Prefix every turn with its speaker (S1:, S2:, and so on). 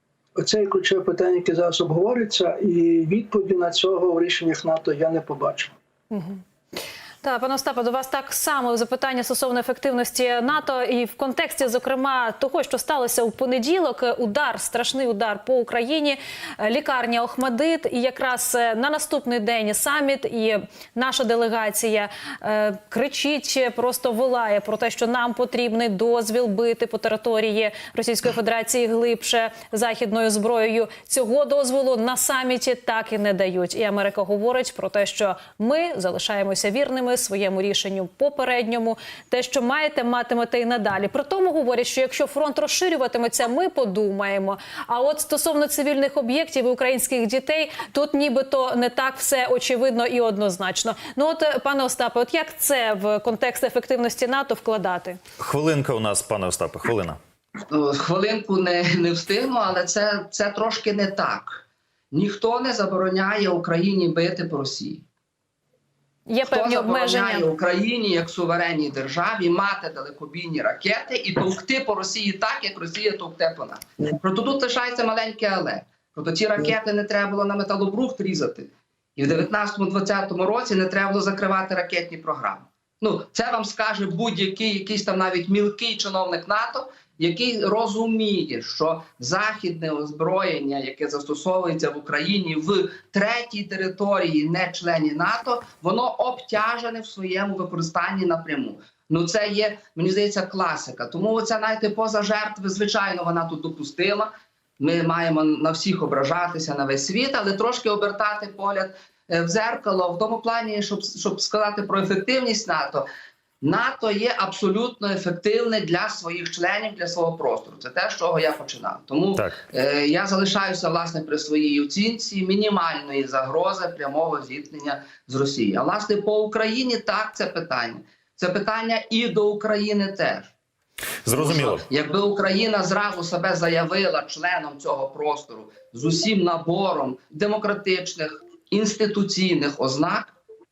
S1: Оце є ключове питання, яке зараз обговорюється, і відповіді на цього в рішеннях НАТО я не побачив.
S2: Так, пане Остапе, до вас так само запитання стосовно ефективності НАТО і в контексті, зокрема, того, що сталося у понеділок, удар, страшний удар по Україні, е, лікарня Охмадит, і якраз е, на наступний день саміт, і наша делегація е, кричить, просто волає про те, що нам потрібний дозвіл бити по території Російської Федерації глибше західною зброєю. Цього дозволу на саміті так і не дають. І Америка говорить про те, що ми залишаємося вірними своєму рішенню попередньому. Те, що маєте, матимете і надалі. При тому говорять, що якщо фронт розширюватиметься, ми подумаємо. А от стосовно цивільних об'єктів і українських дітей, тут нібито не так все очевидно і однозначно. Ну от, пане Остапе, от як це в контекст ефективності НАТО вкладати?
S3: Хвилинка у нас, пане Остапе, хвилина.
S4: Хвилинку не, не встигну, але це, це трошки не так. Ніхто не забороняє Україні бити по Росії.
S2: Є
S4: Хто
S2: певні обмеження.
S4: Україні як суверенній державі мати далекобійні ракети і товкти по Росії так, як Росія товкте по нас. Проте тут лишається маленьке але. Проте ці ракети не треба було на металобрухт різати. І в 19-20 році не треба було закривати ракетні програми. Ну, це вам скаже будь-який якийсь там навіть мілкий чиновник НАТО, який розуміє, що західне озброєння, яке застосовується в Україні в третій території, не члені НАТО, воно обтяжене в своєму використанні напряму. Ну це є, мені здається, класика. Тому оця навіть поза жертви, звичайно, вона тут допустила. ми маємо на всіх ображатися на весь світ, але трошки обертати погляд е, в зеркало в тому плані, щоб, щоб сказати про ефективність НАТО. НАТО є абсолютно ефективне для своїх членів, для свого простору. Це те, з чого я починав. Тому
S3: Так.
S4: е, я залишаюся власне при своїй оцінці мінімальної загрози прямого зіткнення з Росією. А власне по Україні так це питання. Це питання і до України теж.
S3: Зрозуміло.
S4: Що Якби Україна зразу себе заявила членом цього простору з усім набором демократичних інституційних ознак,